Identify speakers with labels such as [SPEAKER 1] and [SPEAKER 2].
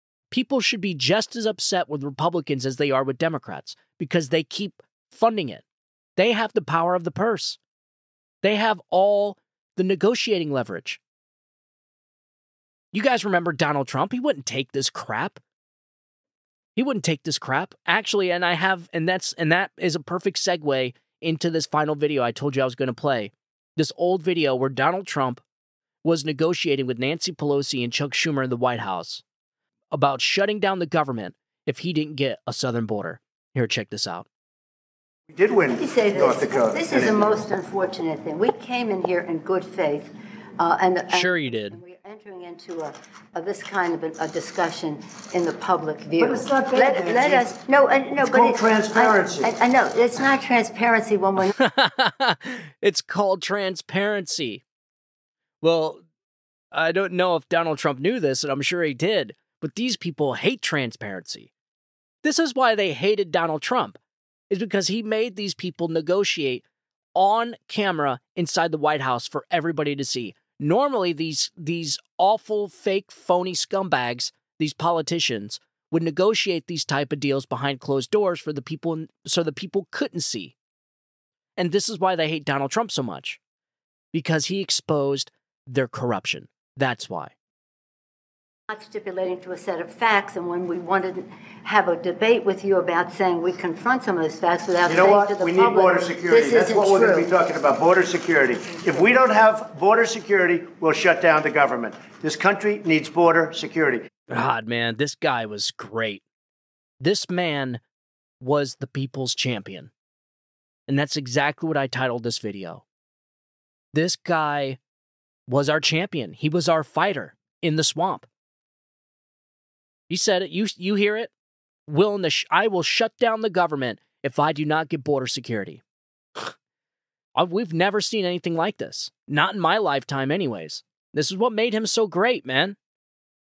[SPEAKER 1] People should be just as upset with Republicans as they are with Democrats because they keep funding it. They have the power of the purse, they have all the negotiating leverage. You guys remember Donald Trump? He wouldn't take this crap. He wouldn't take this crap. Actually, and I have and that's and that is a perfect segue into this final video I told you I was going to play. This old video where Donald Trump was negotiating with Nancy Pelosi and Chuck Schumer in the White House about shutting down the government if he didn't get a southern border. Here, check this out.
[SPEAKER 2] We did win
[SPEAKER 3] Let me say
[SPEAKER 2] North
[SPEAKER 3] this.
[SPEAKER 2] Dakota.
[SPEAKER 3] This is the most unfortunate thing. We came in here in good faith, uh, and, and
[SPEAKER 1] Sure you did.
[SPEAKER 3] And we're entering into a, a this kind of a, a discussion in the public view.
[SPEAKER 2] But it's not bad,
[SPEAKER 3] Let, let us no, uh, no,
[SPEAKER 2] It's
[SPEAKER 3] but
[SPEAKER 2] called
[SPEAKER 3] it- I-
[SPEAKER 2] transparency.
[SPEAKER 3] I, I know it's not transparency when we're
[SPEAKER 1] it's called transparency. Well, I don't know if Donald Trump knew this, and I'm sure he did, but these people hate transparency. This is why they hated Donald Trump, is because he made these people negotiate on camera inside the White House for everybody to see. Normally, these these awful, fake, phony scumbags, these politicians, would negotiate these type of deals behind closed doors for the people, so the people couldn't see. And this is why they hate Donald Trump so much, because he exposed their corruption. That's why.
[SPEAKER 3] Not stipulating to a set of facts, and when we wanted to have a debate with you about saying we confront some of those facts without
[SPEAKER 2] You know
[SPEAKER 3] saying
[SPEAKER 2] what?
[SPEAKER 3] to the
[SPEAKER 2] We need
[SPEAKER 3] public,
[SPEAKER 2] border security.
[SPEAKER 3] this
[SPEAKER 2] That's
[SPEAKER 3] isn't
[SPEAKER 2] what we're going to be talking about, border security. If we don't have border security, we'll shut down the government. This country needs border security.
[SPEAKER 1] God, man, this guy was great. This man was the people's champion. And that's exactly what I titled this video. This guy was our champion. He was our fighter in the swamp. He said it. You you hear it? Will the sh- I will shut down the government if I do not get border security. We've never seen anything like this. Not in my lifetime, anyways. This is what made him so great, man.